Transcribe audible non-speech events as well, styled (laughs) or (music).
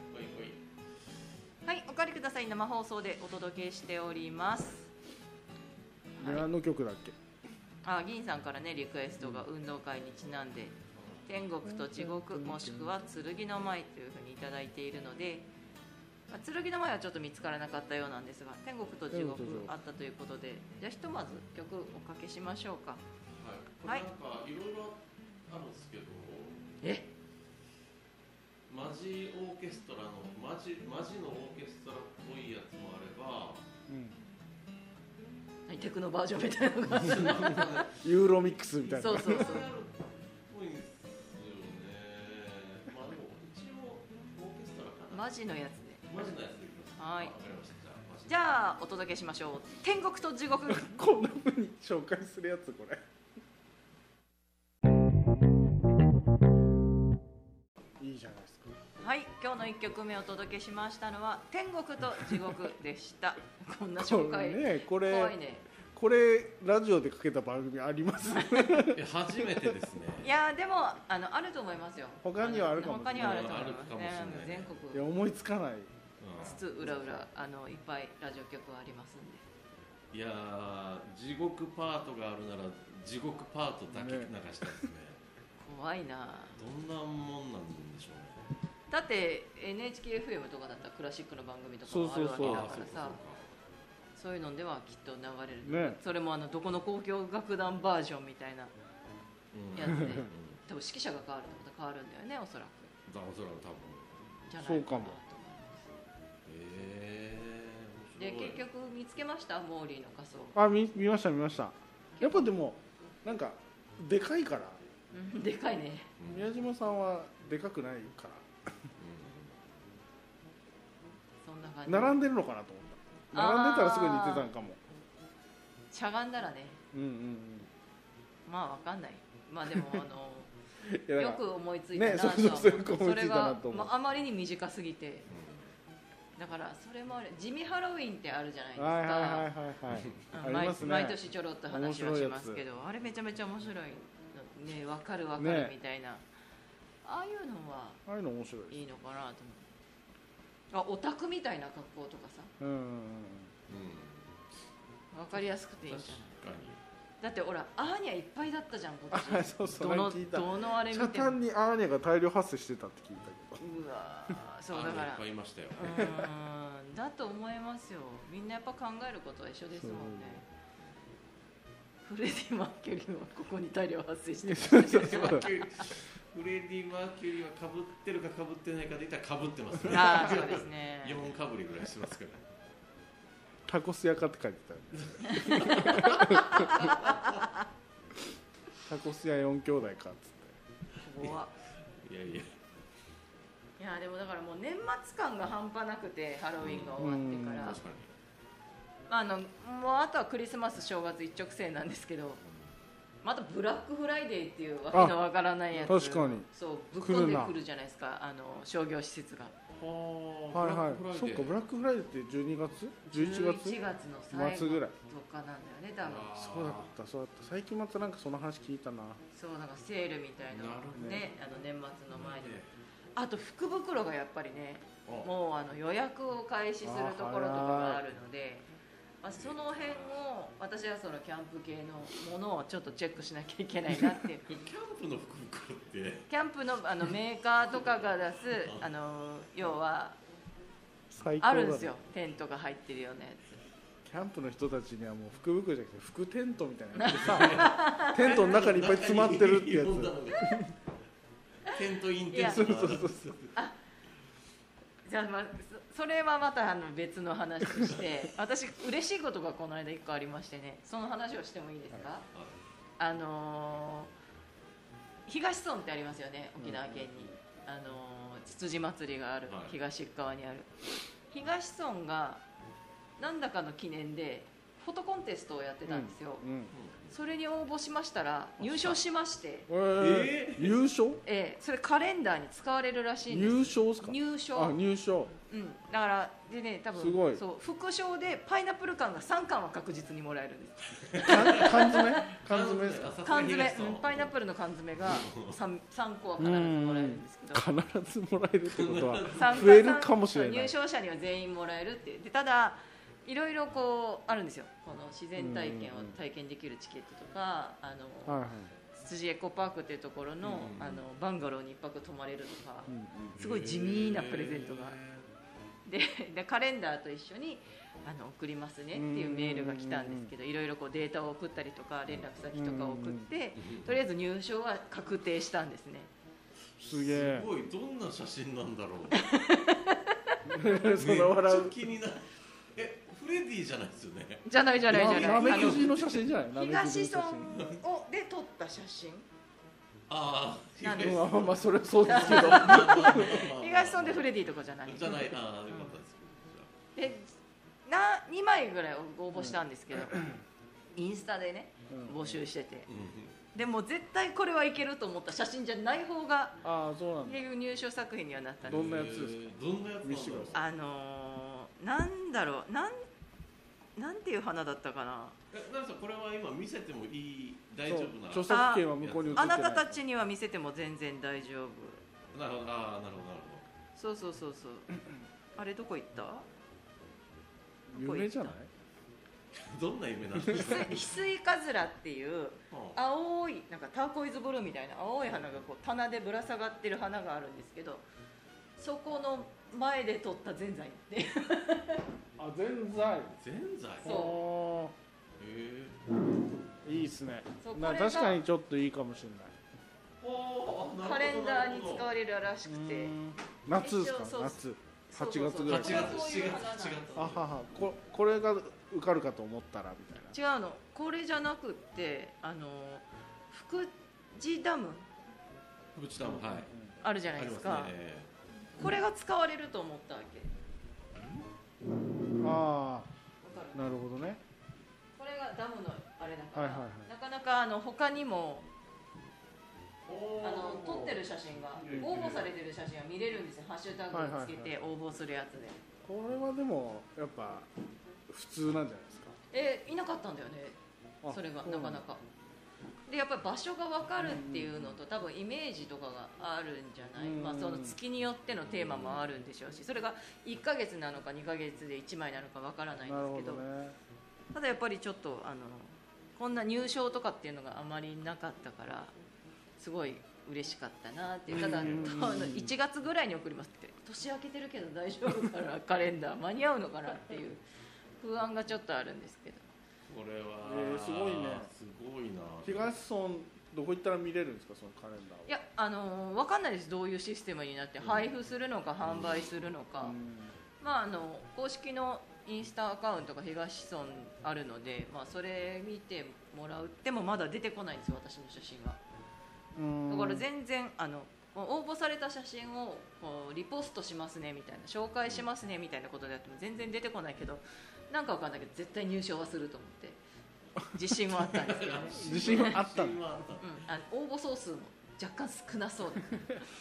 いはいお借りください生放送でお届けしておりますはい何の曲だっけあ銀さんからねリクエストが運動会にちなんで天国と地獄もしくは剣の舞というふうにいただいているので、まあ、剣の舞はちょっと見つからなかったようなんですが天国と地獄天国と地獄あったということでじゃあひとまず曲おかけしましょうかはい、これなんかいろいろあるんですけどえマジオーケストラのマジマジのオーケストラっぽいやつもあればうん何テクノバージョンみたいなのがなんかねユーロミックスみたい (laughs) なそうそうそうぽいんですよねまあでも一応オーケストラかなマジのやつでマジのやつでいきますはいわかりましたじゃあマジじゃあお届けしましょう天国と地獄こんなふうに紹介するやつこれいいじゃないですかはい今日の1曲目お届けしましたのは天国と地獄でした (laughs) こんな紹介、これねこ怖いれねこれラジオでかけた番組あり (laughs) ますいや初めてですねいやーでもあのあると思いますよ。他にはあるかもしれな他いにはあると思いますあるかもしれないね。全国いや思いつかないつつ裏裏あのいっぱいラジオ局はありますんで。いやー地獄パートがあるなら地獄パートだけ流したいですね怖いな。どんなもんなんでしょうねだって NHKFM とかだったらクラシックの番組とかそうもあそるうわけそうだあかーらうさ、そういうのではきっと流れる。ねそれもあのどこの交響楽団バージョンみたいな。うんやつねうん多分指揮者が変わるとまた変わるんだよねおそらく。だおそらく多分じゃないかなとそうか思もいまえす。ー、で面白い結局見つけましたモーリーの仮装。あ見見ました見ましたやっぱでもなんかでかいからうんでかいね。うんうん宮島さんはでかくないかそんな感じ。ら並んでるのかなと思った並んでたらすごい似てたんかもしゃがんだらね。うんうんまあわかんない。まあでもあうんのい (laughs) や (laughs) よだかく思いついたなとはねそうそうそうよく思いついたなとそれが、思うまあ、あまりに短すぎてだからそれもあれ地味ハロウィンってあるじゃないですらか、はいはいはいはいうんはいあり毎ますね毎年ちょろっと話はしますけ面白どあれめちゃめちゃ面白いのねわかるわかるねみたいな、ああいうのはああいうの面白いですいいのかなと思ってあオタクみたいな格好とかさうんうんうんわかりやすくてういんいん確じゃないかにだってほらアーニャいっぱいだったじゃん今あ年そうそうどの聞いたどのあれ見北ても端にアーニャが大量発生してたって聞いたけうわーそうあだのかいらっぱいいましたようーんだと思いますよみんなやっぱ考えることは一緒ですもんねフレディ・マーキュリーはここに大量発生してます (laughs) どそうフそレディうマーキュリーフレディ・マーキュリーはかぶってるかかぶってないかで言ったらかぶってますねああそうですね4かぶりぐらいしてますからタコス屋かって書いてたよタコス屋4兄弟かっつって怖っいやいやいやでもだからもう年末感が半端なくてハロウィンが終わってかうんら確かにあのもうあとはクリスマス正月一直線なんですけどまたブラックフライデーっていうわけのわからないやつ確かにそうぶっ込ん来るでなくるじゃないですかあの商業施設がははいはあいブラックフそっライデーかブラックフライデーって12月11月11月の最後末ぐらいとかなんだよね多分あーそうだったそうだった最近またなんかその話聞いたなそうなんかセールみたいななるほどねあの年末の前であと福袋がやっぱりねあもうあの予約を開始するところとかがあるのでまあ、その辺を私はそのキャンプ系のものをちょっとチェックしなきゃいけないなっていうキャンプの福袋ってキャンプのあのメーカーとかが出すあの要は最高あだねるんですよテントが入ってるようなやキャンプの人たちにはもう福袋じゃなくて福テントみたいなのやってさテントの中にいっぱい詰まってるってやつ中にいろんなのがテントインテンそトうそうそうそうつじゃあ、まあ、そそれはまたあの別の話として (laughs) 私嬉しいことがこの間1個ありましてねその話をしてもいいですか、あのー東村ってありますよね沖縄県に、あのーつつじ祭りがある、はい東側にある東村がなんだかの記念でフォトコンテストをやってたんですよ、うんそれに応募しましたら入賞しまして、えー優勝ええ、それカレンダーに使われるらしいんです入賞っすか入賞あ入賞うん、だからでね多分すごいそう副賞でパイナップル缶が3缶は確実にもらえるんです缶缶詰缶詰ですか缶詰、うんパイナッププルの缶詰 (laughs) が 3, 三個は必ずもらえるんですけど必ずもらえるってことは参加増えるかもしれない入賞者には全員もらえるってでただいろいろこうあるんですよこの自然体験を体験できるチケットとかあのはいはい辻エコパークっていうところの,、うんあのバンガローに一泊泊まれるとかう、んうんすごい地味なプレゼントがで (laughs) でカレンダーと一緒にあの送りますねっていうメールが来たんですけどいろいろこうデータを送ったりとか連絡先とかを送ってとりあえず入賞は確定したんですねすげえすごいどんな写真なんだろうそんな笑めっうちゃ気になるえフレディじゃないですよねじゃないじゃないじゃないなめあくのじの写真じゃないなめくじの東写真村をで撮った写真ああなんうでん (laughs) まあまあまあそれはそうですけど東村でフデレディとかじゃないじゃないああよかったですでな2枚ぐらい応募したんですけど、インスタでねうん募集しててうんでも絶対これはいけると思った写真じゃない方がああそうなんっだていう入賞作品にはなったんどでんなやつですかどんなやつなん見だせてろくうださあのー、なんだろうなんなんていう花だったかなえなんかこれは今見せてもいい大丈夫なそう著作権は向こうに移ってあないなたたちには見せても全然大丈夫なるほどああなるほどなる (laughs) ほどそうそうそう (laughs) そうあれどこ行った夢じゃないどんな夢なんですか。翡翠翡翠カズラっていう青いなんかターコイズブルーみたいな青い花がこう棚でぶら下がってる花があるんですけどそこの前で撮ったぜんざいっていうあ全財全財。へそえ。いいっすねそうなこれが確かにちょっといいかもしれないおーカレンダーに使われるらしくうてん夏ですかそうそう夏そうそうそう8月ぐらい八月七月八月。あははここれが受かるかと思ったらみたいな違うのこれじゃなくってあの福地ダムうちだもんはい。あるじゃなあいりでますすかね。これが使われると思ったわけわあかるあなるほどねこれがダムのあれだから、はいはいはいなかなかあの他にもおあーの撮ってる。写真が見れる応募されてる写真が見れるんですよハッシュタグをつけはいて応募するやつで、これはでもやっぱ普通なんじゃないですかえいなかったんだよねあそれがうなんかだなかでやっぱり場所が分かるっていうのと多分イメージとかがあるんじゃない、うんまあ、その月によってのテーマもあるんでしょうしそれが1ヶ月なのか2ヶ月で1枚なのか分からないんでなるすほけどどねただやっぱりちょっとあのこんな入賞とかっていうのがあまりなかったからすごい嬉しかったなっていうただあうんの1月ぐらいに送りますって年明けてるけど大丈夫かなカレンダー間に合うのかなっていう不安がちょっとあるんですけどこれは。えーすごいねすごいな。東村どこ行ったら見れるんですかそのカレンダーはいやあの分かんないですどういうシステムになって配布するのか販売するのか、うんまああの公式のインスタアカウントが東村あるので、まあ、それ見てもらうでもまだ出てこないんですよ私の写真は。うんだから全然あの応募された写真をこうリポストしますねみたいな紹介しますねみたいなことでやっても全然出てこないけどなんかわかんないけど絶対入賞はすると思って自信はあったん (laughs) ですけどね、自信はあったの自信はあったうん、あの応募総数も若干少なそうで